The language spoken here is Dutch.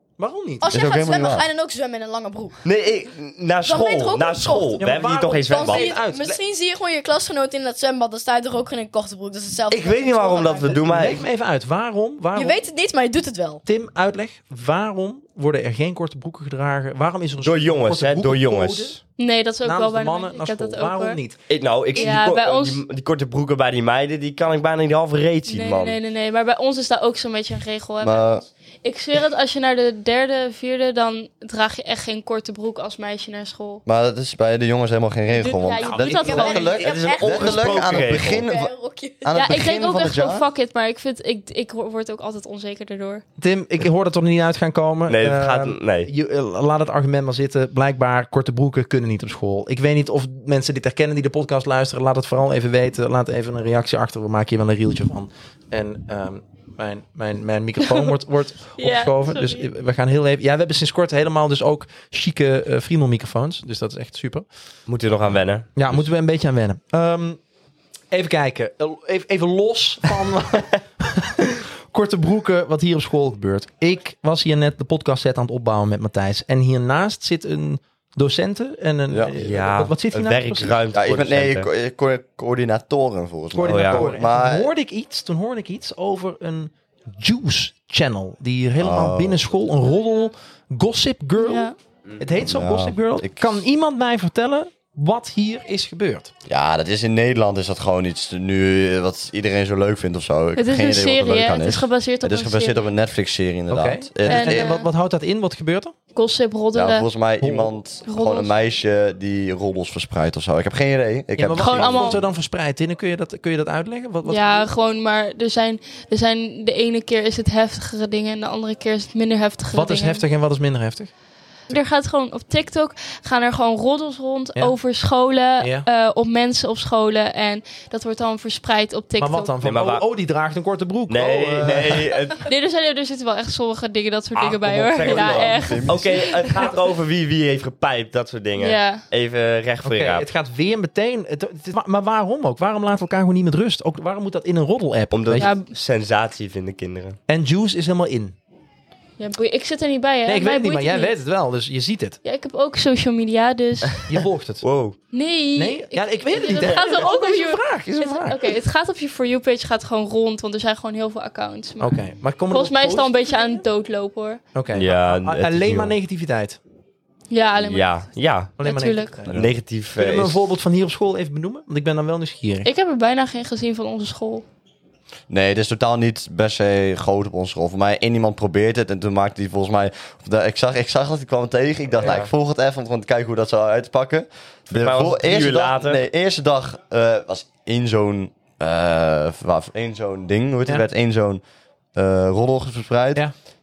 waarom niet? Als Is jij ook gaat helemaal zwemmen, niet ga waar. je dan ook zwemmen in een lange broek. Nee, ik- naar ben je toch school. ook Naar een school. kort? We hebben hier toch geen Ja, maar Dan waarom- zwembad. Maakt zie niet je, uit. misschien zie je gewoon je klasgenoot in dat zwembad. Dan sta je toch ook in een korte broek. Dat is hetzelfde. Ik weet niet waarom dat we doen, maar... Leg me even uit. Waarom? waarom Je weet het niet, maar je doet het wel. Tim, uitleg. Waarom worden er geen korte broeken gedragen? Waarom is er een Door soort jongens, korte hè, door broekencode jongens. Nee, dat is ook wel Namens de bijna... mannen ik naar heb school. dat ook, hoor. Waarom niet? Ik, nou, ik Ja, zie die, bij ko- ons- die, die korte broeken bij die meiden, die kan ik bijna niet halve reet zien, Nee, man. nee, nee, nee. Maar bij ons is daar ook zo'n beetje een regel. Hè? Maar Ik zweer het, als je naar de derde, vierde... dan draag je echt geen korte broek als meisje naar school. Maar dat is bij de jongens helemaal geen regel. Ja, Want je doet dat- dat ik- gewoon. letterlijk- Het is een echt letterlijk aan het ongesproken begin, Oké, van- rokje. aan Ja, het ik begin denk ook van echt het van jaar. fuck it. Maar ik, vind, ik, ik wor- word ook altijd onzeker daardoor. Tim, ik hoor dat er niet uit gaan komen. Nee, dat Ehm, gaat... Nee. Je, eh, laat het argument maar zitten. Blijkbaar, korte broeken kunnen niet op school. Ik weet niet of mensen dit herkennen die de podcast luisteren. Laat het vooral even weten. Laat even een reactie achter. We maken hier wel een reeltje van. En ehm, mijn, mijn, mijn microfoon wordt, wordt Ja, opgeschoven. dus sorry. we gaan heel even... Ja, we hebben sinds kort helemaal dus ook chique eh Friemel microfoons. Dus dat is echt super. Moeten we nog aan wennen. Dus- Ja, moeten we een beetje aan wennen. Ehm, even kijken. Eh, Even, even los van korte broeken, wat hier op school gebeurt. Ik was hier net de podcast set aan het opbouwen met Matthijs. En hiernaast zit een docenten en een... Ja. eh, Wat, wat zit hier een nou precies? werkruimte Ja, ik voor ben, nee, docenten. co- co- coördinatoren volgens mij. Coördinatoren. Oh ja. En Maar- toen, hoorde ik iets, toen hoorde ik iets over een juice channel. Die hier helemaal Oh. binnen school een roddel gossip girl. Ja. Het heet zo Ja, gossip girl. ik- Kan iemand mij vertellen wat hier is gebeurd? Ja, dat is in Nederland is dat gewoon iets nu eh, wat iedereen zo leuk vindt of zo. Ik Het heb is geen een idee wat er serie, leuk hè. aan Het is gebaseerd op Het is een gebaseerd op serie. een Netflix-serie inderdaad. Eh, En, En, eh, en wat, wat houdt dat in? Wat gebeurt er? Gossip, roddelen. ja, volgens mij Roddels. iemand, gewoon een meisje die roddels verspreidt of zo. Ik heb geen Ja, idee. Ik heb maar Gewoon wat allemaal- wordt er dan verspreid in? Kun je dat, kun je dat uitleggen? Wat, wat Ja, gewoon, maar er zijn, er zijn... De ene keer is het heftigere dingen... en de andere keer is het minder heftige wat is dingen. heftig en wat is minder heftig? er gaat gewoon op TikTok gaan er gewoon roddels rond Ja. over scholen, Ja. eh, op mensen op scholen. En dat wordt dan verspreid op TikTok. Maar wat dan? Van, Nee, maar oh, waar- oh, die draagt een korte broek. Nee, Oh, eh, nee. het- Nee, er, zijn, er zitten wel echt sommige dingen, dat soort Ah, dingen bij kom op, hoor. zeg maar Ja, dan. echt. Oké, het gaat erover wie wie heeft gepijpt, dat soort dingen. Ja. Even recht voor Oké, je raap. het gaat weer meteen. het- het- maar, maar waarom ook? Waarom laten we elkaar gewoon niet met rust? Ook, waarom moet dat in een roddel-app? Eh, Omdat Weet je- Ja. sensatie vinden kinderen. En Juice is helemaal in. Ja, boe- ik zit er niet bij, hè? Nee, ik weet Mij het niet, boeit maar jij niet. weet het wel. Dus je ziet het. Ja, ik heb ook social media, dus... Je volgt het. Wow. Nee. Nee? Ja, ik weet het niet. Het hè. gaat er ook om is je... een vraag. Is een Het- vraag. Oké, het gaat op je For You-page gaat gewoon rond, want er zijn gewoon heel veel accounts. Maar Oké, Oh, maar komen volgens er mij is het al een posts? beetje aan het doodlopen, hoor. Oké. Ja, A- het is alleen maar nieuw. negativiteit. Ja, alleen maar. Ja, ja. Alleen maar Natuurlijk. negativiteit. Negatief. eh, Kun je me een is- voorbeeld van hier op school even benoemen? Want ik ben dan wel nieuwsgierig. Ik heb er bijna geen gezien van onze school. Nee, het is totaal niet per se groot op onze rol. Voor mij, één iemand probeert het en toen maakte hij volgens mij... de- Ik zag, ik zag dat, ik kwam het tegen. Ik dacht, Ja. nou, ik volg het even, want kijken hoe dat zou uitpakken. De mij was vol- het drie uur dag, later. Nee, eerste dag eh, was in zo'n... eh, wa- in zo'n ding, hoe heet het? Ja. werd één zo'n eh roddel verspreid. Ja.